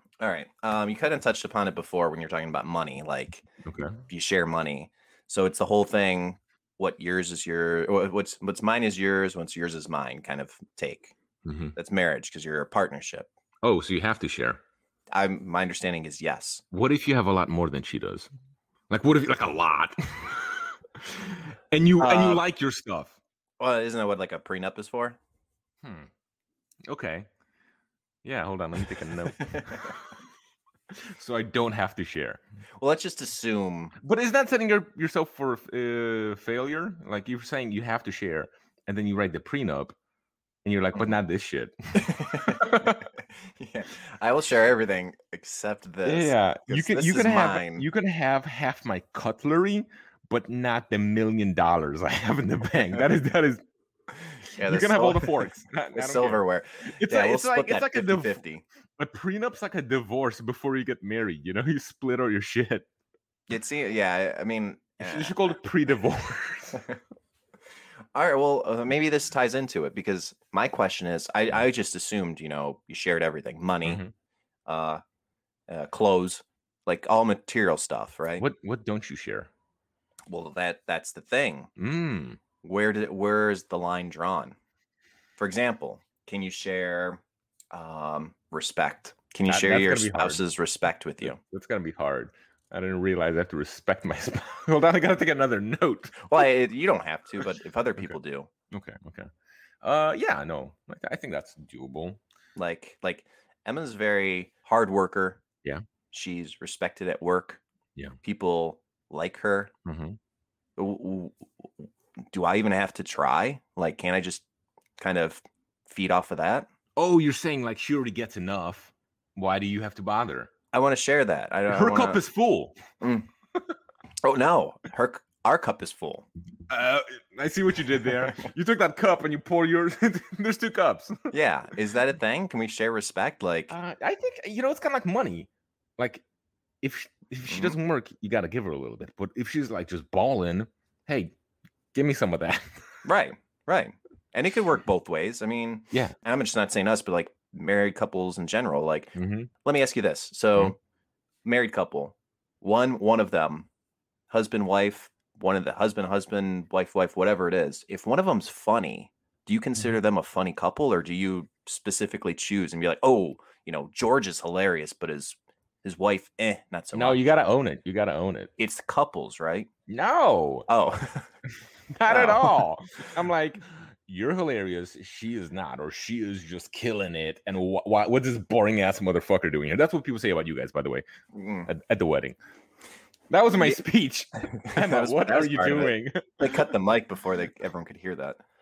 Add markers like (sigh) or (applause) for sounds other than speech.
All right. Um, you kind of touched upon it before when you're talking about money, like Okay. you share money. So it's the whole thing. What yours is your wha- what's what's mine is yours. What's yours is mine. Kind of take. hmm That's marriage because you're a partnership. Oh, so you have to share. I'm my understanding is yes. What if you have a lot more than she does? Like, what if like a lot? (laughs) and you and Uh, you like your stuff. Well, isn't that what like a prenup is for? Hmm. Okay. Yeah. Hold on. Let me take a (laughs) note. so I don't have to share. Well, let's just assume. (laughs) But is that setting your, yourself for uh, failure? Like you're saying you have to share, and then you write the prenup, and you're like, but not this (laughs) shit. yeah, I will share everything except this. yeah, yeah. you because can this you is can have mine. you can have half my cutlery, but not the million dollars I have in the bank. That is that is Yeah, you the can have all the sil- forks, (laughs) The not- I don't care. silverware. It's yeah, like we'll it's split like that it's like a, 50 div- 50. a prenup's like a divorce before you get married. You know, (laughs) you split all your shit. It's yeah. I mean, You should- eh. (laughs) You should call it pre-divorce. All right. Well, uh, maybe this ties into it because my question is, I, I just assumed you know you shared everything, money, Mhm. uh, uh, clothes, like all material stuff, right? What what don't you share? Well, that that's the thing. Mm. Where did where is the line drawn? For example, can you share um, respect? Can you That- share that's your gonna be hard. spouse's respect with you? That's gonna be hard. I didn't realize I have to respect my (laughs) spouse. Hold on, I gotta take another note. Well, I, you don't have to, but if other (laughs) Okay. people do, Okay, okay. Uh, yeah, no, I, th- I think that's doable. like like Emma's very hard worker. Yeah. she's respected at work. Yeah. people like her. Mhm. W- w- w- Do I even have to try? Like, can I just kind of feed off of that? Oh, you're saying like she already gets enough. Why do you have to bother? I want to share that. I don't. I Her wanna- cup is full. Oh no, her c- our cup is (laughs) full. Uh, I see what you did (laughs) there. you took that cup and you pour yours. (laughs) There's two cups. (laughs) Yeah, is that a thing? Can we share respect? Like, Uh, I think you know it's kind of like money. Like if sh- if she Mhm. doesn't work, you got to give her a little bit. But if she's like just balling, hey, give me some of that. right, right. And it could work both ways. I mean, Yeah. I'm just not saying us, but like married couples in general. Like, (laughs) Mhm. let me ask you this: so, married couple, one one of them, husband wife, one of the husband husband wife wife whatever it is. If one of them's funny, do you consider Mm-hmm. them a funny couple, or do you specifically choose and be like, oh, you know, George is hilarious, but his his wife, eh, not so no, much. you got to own it. You got to own it. it's couples, right? No, Oh, (laughs) not at No. all. (laughs) I'm like, you're hilarious. She is not, or she is just killing it. And wh- wh- what's this boring ass motherfucker doing here? That's what people say about you guys, by the way, (laughs) Mm. at, at the wedding. That was my Yeah. speech. Emma, (laughs) That was- what that are was you part of it. doing? (laughs) They cut the mic before they everyone could hear that.